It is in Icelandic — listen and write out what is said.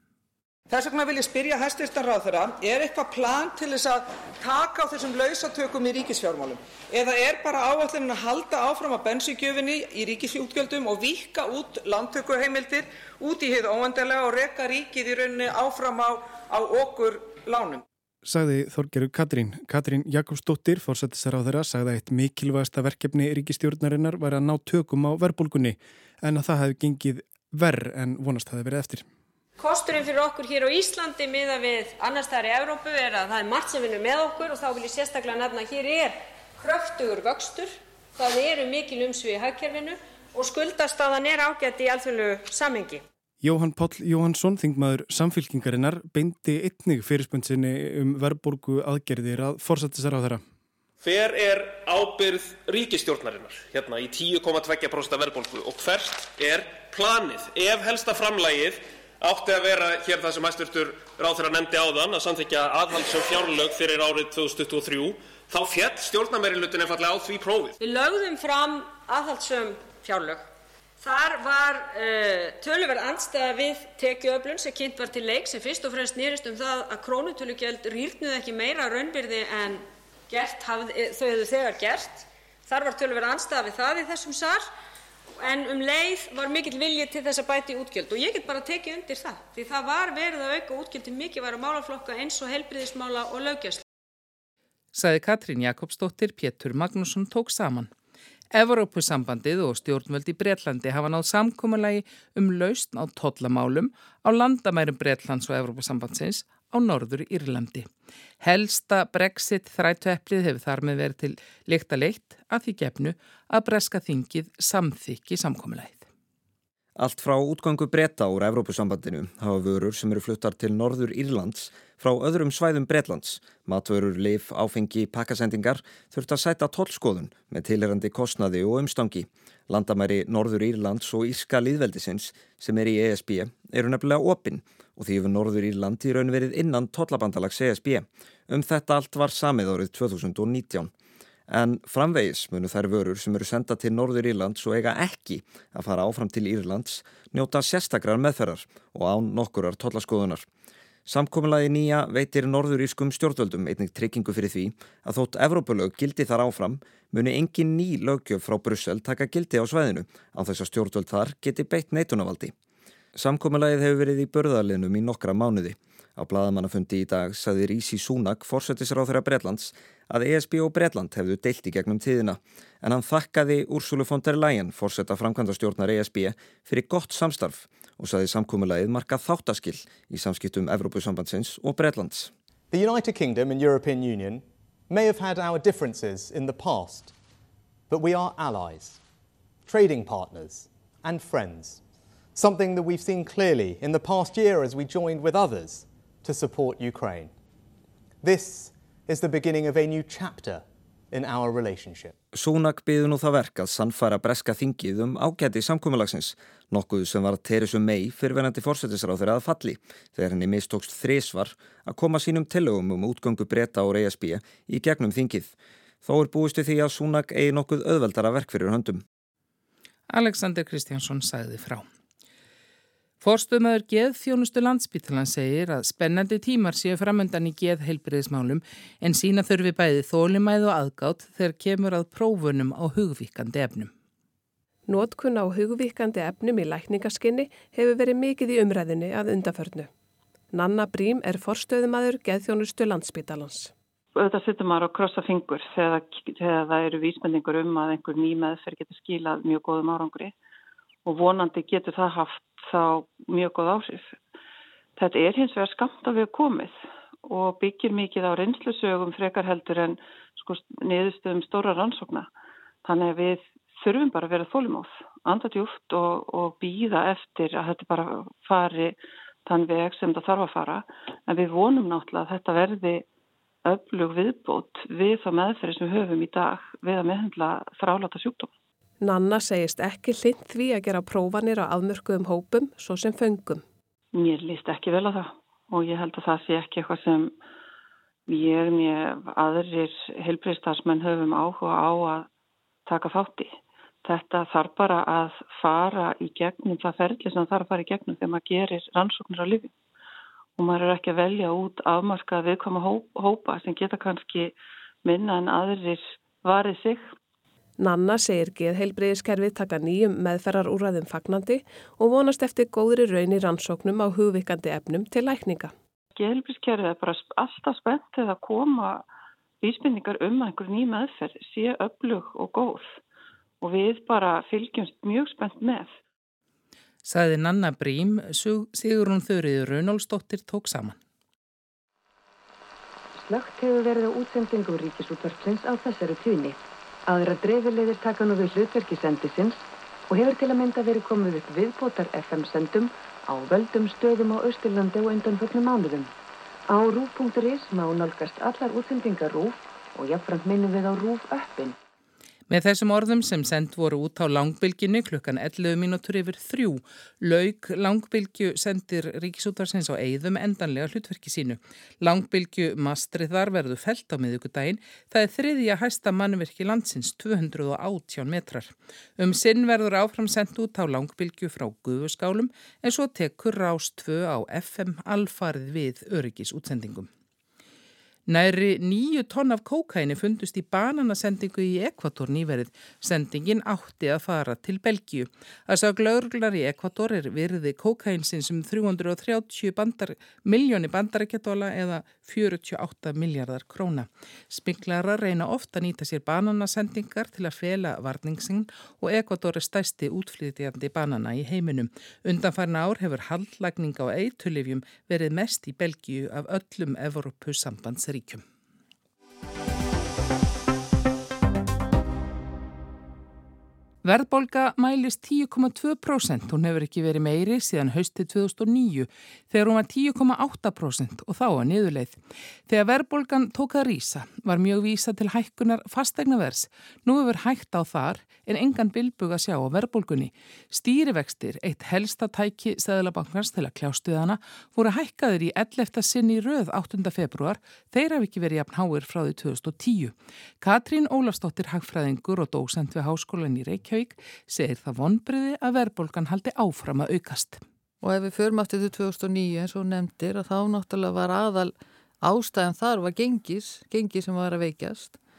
Þess vegna vil ég spyrja hæstvirtan ráðherra, er eitthvað plan til þess að taka á þessum lausatökum í ríkisfjármálum? Eða er bara áallunin að halda áfram að bensíngjöfinni í ríkisjútgjöldum og vika út landtökuheimildir út í hið óendalega og reka ríkið í rauninni áfram á, á okkur lánum? Sagði Þorgerur Katrín. Katrín Jakobsdóttir, fórsættisar á þeirra, sagði að eitt mikilvægasta verkefni ríkistjórnarinnar var að ná tökum á verbulgunni en að það hefði gengið verð en vonast það hefði verið eftir. Kosturinn fyrir okkur hér á Íslandi miða við annars staðar í Evrópu er að það er margt sem vinnur með okkur og þá vil ég sérstaklega nefna að hér er kröftugur vöxtur, það eru mikil umsvið í hagkerfinu og skuldastaðan er ágætt í alþjóðlegu samengi. Jóhann Páll Jóhannsson, þingmaður samfylkingarinnar, beindi einnig fyrirspöndsinni um verðborgu aðgerðir að fórsættisar á þeirra. Hver er ábyrð ríkistjórnarinnar hérna í 10,2% verðborgu og hvert er planið ef helsta framlægið átti að vera hér það sem hæstvirtur ráðherra nefndi áðan að samþykja aðhaldsum fjárlög fyrir árið 2023 þá fjall stjórnarmeirilutin einfallega á því prófið. Við lögðum fram aðhaldsum fjárlög. Þar var uh, töluverð andstæða við tekjuöflun sem kynnt var til leik sem fyrst og fremst nýrist um það að krónutölugjöld rýrnuð ekki meira raunbyrði en gert, hafði, þau hefðu þegar gert. Þar var töluverð andstæða við það í þessum sár en um leið var mikill vilji til þess að bæta í útgjöld og ég get bara tekið undir það því það var verið að auka útgjöld til mikilvægra málaflokka eins og heilbriðismála og löggjösla. Saði Katrín Jakobsdóttir, Pétur Magnússon tók saman. Evrópusambandið og stjórnvöld í Breitlandi hafa náð samkómalagi um lausn á tollamálum á landamærum Breitlands og Evrópusambandsins á norður Írlandi. Helsta brexit þrættueplið hefur þar með verið til leikta leitt að því gefnu að breska þingið samþykki samkomiðlæð. Allt frá útgangu breyta úr Evrópusambandinu hafa vörur sem eru fluttar til Norður Írlands frá öðrum svæðum Breitlands. Matvörur, lif, áfengi, pakkasendingar þurft að sæta tollskoðun með tilherandi kostnaði og umstangi. Landamæri Norður Írlands og Írska líðveldisins sem er í ESB eru nefnilega opinn og því hefur Norður Írland í raun verið innan tollabandalags ESB. Um þetta allt var samið árið 2019 en framvegis munu þær vörur sem eru senda til Norður Írlands og eiga ekki að fara áfram til Írlands njóta sérstakrar meðferðar og án nokkurar tollaskoðunar. Samkominlaði nýja veitir Norður Írskum stjórnvöldum einnig tryggingu fyrir því að þótt Evrópulög gildi þar áfram muni engin ný lögjöf frá Brussel taka gildi á sveðinu á þess að stjórnvöld þar geti beitt neitunavaldi. Samkominlaðið hefur verið í börðarlinum í nokkra mánuði. Á bladamannafundi í dag saði Rísi Súnak, fórsetisráð þeirra Breitlands, að ESB og Breitland hefðu deilt í gegnum tíðina en hann þakkaði Úrsulu von der Leyen, fórseta framkvæmdastjórnar ESB, fyrir gott samstarf og saði samkúmulegið marka þáttaskill í samskiptum Evrópusambandsins og Breitlands. The United Kingdom and European Union may have had our differences in the past, but we are allies, trading partners and friends. Something that we've seen clearly in the past year as we joined with others to support Ukraine. This is the beginning of a new chapter in our relationship. Súnak byði nú það verk að sannfæra breska þingið um ágæti samkvæmulagsins, nokkuð sem var Teresu May fyrirvenandi fórsættisráð þeirra að falli, þegar henni mistókst þrísvar að koma sínum tillögum um útgöngu breyta og reyðasbíja í gegnum þingið. Þó er búistu því að Súnak eigi nokkuð öðveldara verk fyrir höndum. Alexander Kristjánsson sagði frá. Forstumöður geðþjónustu landsbytlan segir að spennandi tímar séu framöndan í geðheilbriðismálum en sína þurfi bæði þólimæð og aðgátt þegar kemur að prófunum á hugvíkandi efnum. Nótkun á hugvíkandi efnum í lækningaskinni hefur verið mikið í umræðinni að undaförnu. Nanna Brím er forstöðumadur geðþjónustu landsbytalans. Þetta sittur maður á krossa fingur þegar, þegar það eru vísmendingur um að einhver ný meðferð getur skilað mjög góðum árangri og vonandi getur það haft þá mjög góð áhrif. Þetta er hins vegar skamt að við komið og byggir mikið á reynslusögum frekar heldur en sko, niðurstöðum stóra rannsókna. Þannig að við þurfum bara að vera þólumóð, andadjúft og, og býða eftir að þetta bara fari þann veg sem það þarf að fara. En við vonum náttúrulega að þetta verði öflug viðbót við þá meðferði sem við höfum í dag við að meðhendla þráláta sjúkdóma. Nanna segist ekki hlind því að gera prófanir á afmörkuðum hópum svo sem föngum. Mér líst ekki vel á það og ég held að það sé ekki eitthvað sem ég með aðrir helbriðstarsmenn höfum áhuga á að taka þátti. Þetta þarf bara að fara í gegnum það ferli sem þarf að fara í gegnum þegar maður gerir rannsóknir á lifin og maður er ekki að velja út afmarkað viðkoma hópa sem geta kannski minna en aðrir varið sig Nanna segir geðheilbreyðiskerfið taka nýjum meðferðar úrræðum fagnandi og vonast eftir góðri raun í rannsóknum á hugvikandi efnum til lækninga. Geðheilbreyðiskerfið er bara alltaf spennt þegar að koma vísbynningar um einhver ný meðferð, sé öflug og góð og við bara fylgjumst mjög spennt með. Saði Nanna Brím, Sigurún Þurriður Raunólsdóttir tók saman. Slögt hefur verið á útsendingu ríkisútvarpsins á þessari tíni. Aðra dreifilegðir taka nú við hlutverki sendisins og hefur til að mynda verið komið upp viðbótar FM-sendum á völdum stöðum á Östurlandi og undanföllum mánuðum. Á rúf.is má nálgast allar útsendingar rúf og jáfnframt minnum við á rúf öppin. Með þessum orðum sem sendt voru út á langbylginu klukkan 11 mínútur yfir þrjú laug langbylgu sendir Ríkisútarsins á eigðum endanlega hlutverki sínu. Langbylgu mastriðar verðu felt á miðugudaginn. Það er þriðja hæsta mannverki landsins 218 metrar. Um sinn verður áfram sendt út á langbylgu frá guðuskálum en svo tekur Rás 2 á FM alfarið við öryggisútsendingum. Næri nýju tonn af kókaini fundust í bananasendingu í Ekvator nýverið. Sendingin átti að fara til Belgíu. Það sá glaurglar í Ekvator er virði kókainsins um 330 bandar, miljóni bandarækjadóla eða 48 miljardar króna. Smiklarar reyna ofta að nýta sér bananasendingar til að fela varningsinn og Ekvator er stæsti útflýtjandi banana í heiminum. Undanfarna ár hefur haldlagning á eitulifjum verið mest í Belgíu af öllum Evropasambands publikum. Verðbolga mælist 10,2%, hún hefur ekki verið meiri síðan haustið 2009 þegar hún var 10,8% og þá var niðurleið. Þegar verðbolgan tók að rýsa var mjög vísa til hækkunar fastegnaverðs. Nú hefur hægt á þar en engan bilbug að sjá á verðbolgunni. Stýrivextir, eitt helsta tæki Sæðlabankars til að kljástu hana, voru hækkaður í 11. sinni röð 8. februar. Þeir hafi ekki verið jafn háir frá því 2010. Katrín Ólafstóttir Hagfræðingur og dósend við Háskólan í Reykjavík Reykjavík segir það vonbriði að verðbólgan haldi áfram að aukast. Og ef við förum aftur til 2009 eins og nefndir að þá náttúrulega var aðal ástæðan þar var gengis, gengis sem var að veikjast.